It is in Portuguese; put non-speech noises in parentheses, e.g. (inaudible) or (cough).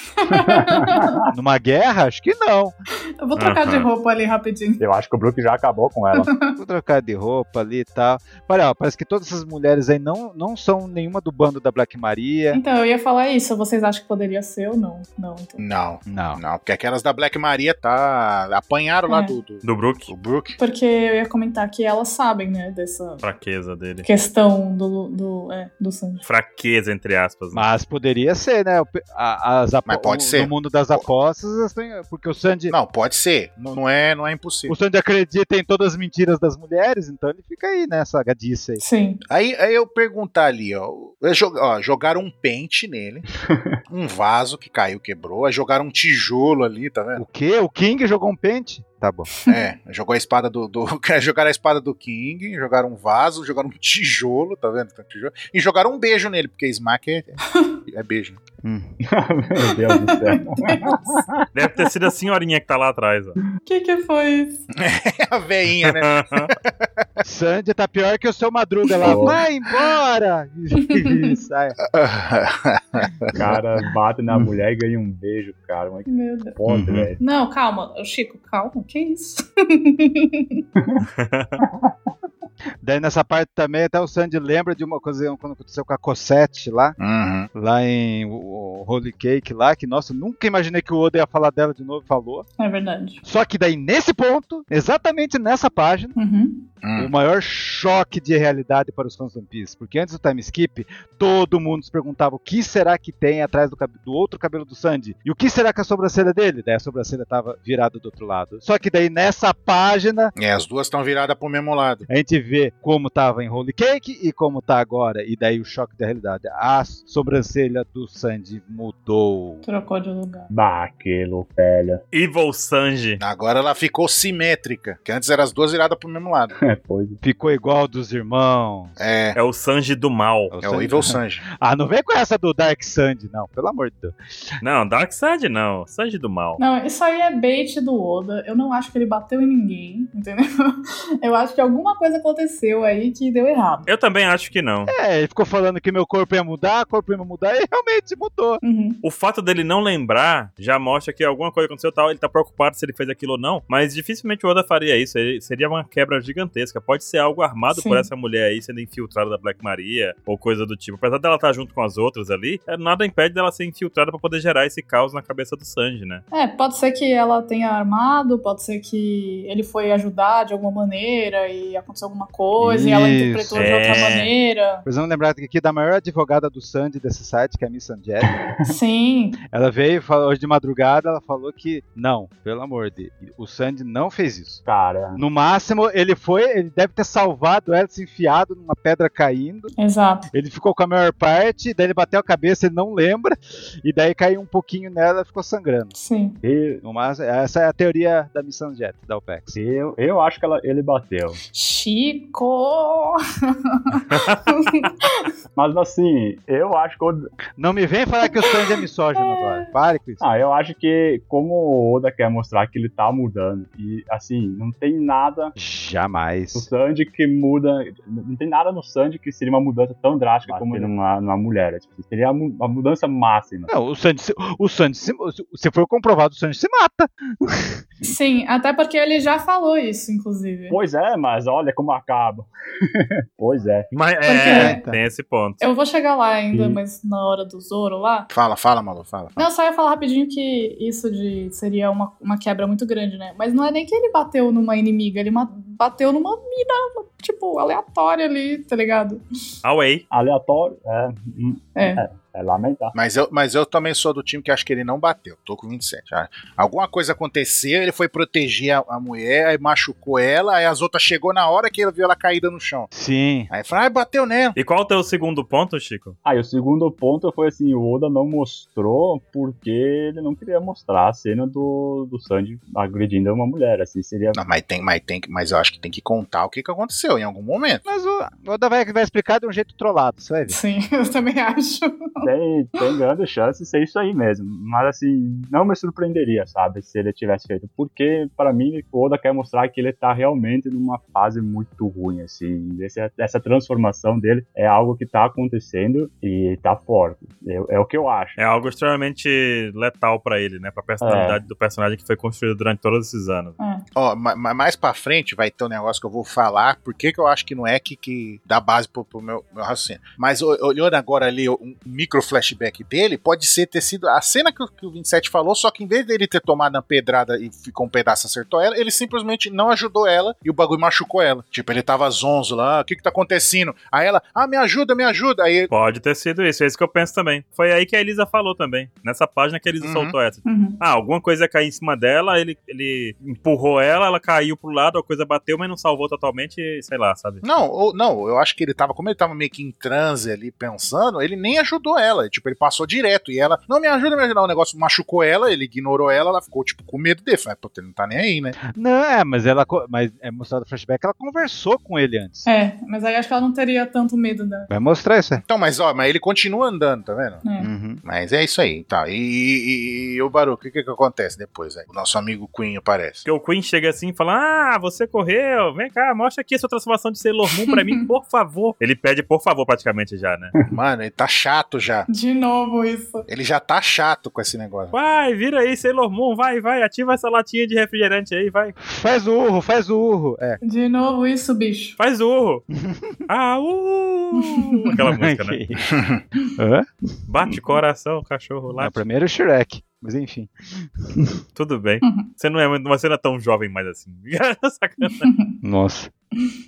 Numa guerra? Acho que não. Eu vou trocar de Aham. roupa ali rapidinho. Eu acho que o Brook já acabou com ela. Vou trocar de roupa ali e tal. Olha, ó, parece que todas essas mulheres aí não, não são nenhuma do bando da Black Maria. Então, eu ia falar isso. Vocês acham que poderia ser ou não? Não. Então. Não. Não. Não, porque aquelas da Black Maria tá. apanharam lá É. do, do, Do Brook. do Brook. Porque eu ia comentar que elas sabem, né, dessa Fraqueza dele. questão do, do, é, do Sanji. Fraqueza, entre aspas. né? Mas poderia ser, né? O pe- a- As apo- Mas pode o- ser. No mundo das apostas, elas têm- porque o Sandy, Não, pode ser. Não, não é, não é o impossível. Sandy acredita em todas as mentiras das mulheres, então ele fica aí nessa gadice aí. Sim. Aí, aí eu perguntar ali, ó, eu jo- ó, Jogaram um pente nele, um vaso que caiu, quebrou. Aí jogaram um tijolo ali, tá vendo? O quê? O King jogou um pente? (laughs) Tá bom. É, jogou a espada do, do. (laughs) é, Jogaram a espada do King, jogaram um vaso, jogaram um tijolo, tá vendo? Tem um tijolo. E jogaram um beijo nele, porque Smack é, é beijo. Meu Deus do céu. Deve ter sido a senhorinha que tá lá atrás, ó. O que que foi isso? (laughs) É a veinha, (laughs) né? Sandy tá pior que o seu Madruga lá. Oh. Vai embora! (laughs) E sai. O cara bate na mulher e ganha um beijo, cara. Mas que Meu Deus. foda, Uhum. velho. Não, calma. Chico, calma. Que isso? (laughs) Daí nessa parte também, até o Sandy lembra de uma coisa quando aconteceu com a Cosette lá, Uhum. lá em o- o Holy Cake lá, que nossa, nunca imaginei que o Oda ia falar dela de novo, falou. É verdade. Só que daí nesse ponto, exatamente nessa página, Uhum. Hum. o maior choque de realidade para os fãs do One Piece, porque antes do time skip, todo mundo se perguntava o que será que tem atrás do, cabe- do outro cabelo do Sandy e o que será que é a sobrancelha dele? Daí a sobrancelha tava virada do outro lado. Só que daí nessa página É, as duas estão viradas pro mesmo lado. a gente vê como tava em Holy Cake e como tá agora, e daí o choque da realidade. A sobrancelha do Sandy mudou. Trocou de lugar. Bah, que louco, velho. Evil Sanji. Agora ela ficou simétrica, que antes eram as duas viradas pro mesmo lado. É, pois. Ficou igual dos irmãos. É, É o Sanji do mal. é o (laughs) Evil Sanji. Ah, não vem com essa do Dark Sandy, não. Pelo amor de Deus. Não, Dark Sanji não. Sanji do mal. Não, isso aí é (laughs) bait do Oda. Eu não acho que ele bateu em ninguém, entendeu? Eu acho que alguma coisa aconteceu aconteceu aí que deu errado. Eu também acho que não. É, ele ficou falando que meu corpo ia mudar, corpo ia mudar, e realmente mudou. Uhum. O fato dele não lembrar já mostra que alguma coisa aconteceu tal, ele tá preocupado se ele fez aquilo ou não, mas dificilmente o Oda faria isso. Ele- seria uma quebra gigantesca. Pode ser algo armado Sim. por essa mulher aí sendo infiltrada da Black Maria ou coisa do tipo. Apesar dela estar junto com as outras ali, é, nada impede dela ser infiltrada pra poder gerar esse caos na cabeça do Sanji, né? É, pode ser que ela tenha armado, pode ser que ele foi ajudar de alguma maneira e aconteceu alguma coisa e ela Isso. interpretou de outra É. maneira. Precisamos lembrar aqui da maior advogada do Sandy desse site, que é a Miss Angelica. Sim, Ela veio falou- hoje de madrugada, ela falou que não, pelo amor de o Sandy não fez isso. Cara, No máximo, ele foi, ele deve ter salvado ela, se enfiado numa pedra caindo. exato. Ele ficou com a maior parte, daí ele bateu a cabeça, ele não lembra, e daí caiu um pouquinho nela e ficou sangrando. Sim. e- No máximo, essa é a teoria da missão Jet, da OPEX. eu, eu acho que ela- ele bateu. Chico! Mas assim, eu acho que o- Não me vem falar que o Sandy é misógino agora. Pare com isso. ah, eu acho que como o Oda quer mostrar que ele tá mudando e assim, não tem nada no Jamais. Sandy que muda, não tem nada no Sandy que seria uma mudança tão drástica como numa, numa mulher, é, tipo, seria a mu- a mudança máxima. Não, o Sandy, se- o Sandy, se, se for comprovado, o Sandy se mata. Sim, até porque ele já falou isso, inclusive. Pois é, mas olha como acaba. (laughs) pois é. Mas é, então. tem esse ponto. Eu vou chegar lá ainda, Sim. mas na hora do Zoro lá. Fala, fala, Malu, fala. fala. Não, só ia falar rapidinho que isso de seria uma, uma quebra muito grande, né? Mas não é nem que ele bateu numa inimiga, ele ma- bateu numa mina, tipo, aleatória ali, tá ligado? Away. Aleatório, é, hum, É. é lamentável. Mas eu, mas eu também sou do time que acho que ele não bateu. Tô com 27. Ah, Alguma coisa aconteceu, ele foi proteger a, a mulher, aí machucou ela, aí as outras chegou na hora que ele viu ela caída no chão. Sim. Aí fala, ai, bateu nela. E qual o teu segundo ponto, Chico? Ah, e o segundo ponto foi assim, o Oda não mostrou porque ele não queria mostrar a cena do, do Sanji agredindo uma mulher, assim, seria... Não, mas tem, mas tem, que- mas eu acho que tem que contar o que, que aconteceu em algum momento. Mas o o Oda vai, vai explicar de um jeito trollado, você vai ver. Sim, (laughs) eu também acho. Tem, tem grande chance de ser isso aí mesmo, mas assim, não me surpreenderia, sabe, se ele tivesse feito, porque para mim o Oda quer mostrar que ele tá realmente numa fase muito ruim, assim, essa, essa transformação dele é algo que tá acontecendo e tá forte, é, é o que eu acho. É algo extremamente letal pra ele, né? Pra personalidade do personagem que foi construído durante todos esses anos. É, Ó, ma- ma- mais pra frente vai ter um negócio que eu vou falar, porque que eu acho que não é que, que dá base pro, pro meu, meu raciocínio. Mas o- olhando agora ali o- um micro flashback dele, pode ser ter sido a cena que, o- que o 27 falou, só que em vez dele ter tomado uma pedrada e ficou um pedaço acertou ela, ele simplesmente não ajudou ela e o bagulho machucou ela. Tipo, ele tava zonzo lá, "Ah, o que que tá acontecendo? Aí ela, ah, me ajuda, me ajuda. Aí, Pode ter sido isso, é isso que eu penso também. Foi aí que a Elisa falou também. Nessa página que a Elisa Uhum. soltou essa. Uhum. Ah, alguma coisa ia cair em cima dela, ele, ele empurrou ela, ela caiu pro lado, a coisa bateu, mas não salvou totalmente, e sei lá, sabe? não, ou- não, eu acho que ele tava, como ele tava meio que em transe ali pensando, ele nem ajudou ela. Tipo, ele passou direto e ela, não me ajuda, me ajuda. O negócio machucou ela, ele ignorou ela, ela ficou, tipo, com medo dele. Falei, pô, ele não tá nem aí, né? Não, é, mas ela. co- Mas é mostrado o flashback, ela conversou com ele antes. É, mas aí acho que ela não teria tanto medo da. Vai mostrar isso é. aí. Então, mas ó, mas ele continua andando, tá vendo? Hum. É. Mas é isso aí, tá. E, e- e- e o Baruco, o que que acontece depois? Aí? O nosso amigo Queen aparece. Porque o Queen chega assim e fala: Ah, você correu, vem cá, mostra aqui a sua transformação de Sailor Moon pra mim, por favor. Ele pede por favor praticamente já, né? Mano, ele tá chato já. De novo isso. Ele já tá chato com esse negócio. Vai, vira aí, Sailor Moon, vai, vai, ativa essa latinha de refrigerante aí, vai. Faz o urro, faz o urro. É. De novo isso, bicho. Faz urro. ah, uh! Aquela música, né? Hã? Bate coração, cachorro lá. Não, primeiro É o Shrek. Mas enfim. Tudo bem. Uhum. Você não é, muito- você não é tão jovem mais assim. (laughs) Sacanagem. Nossa.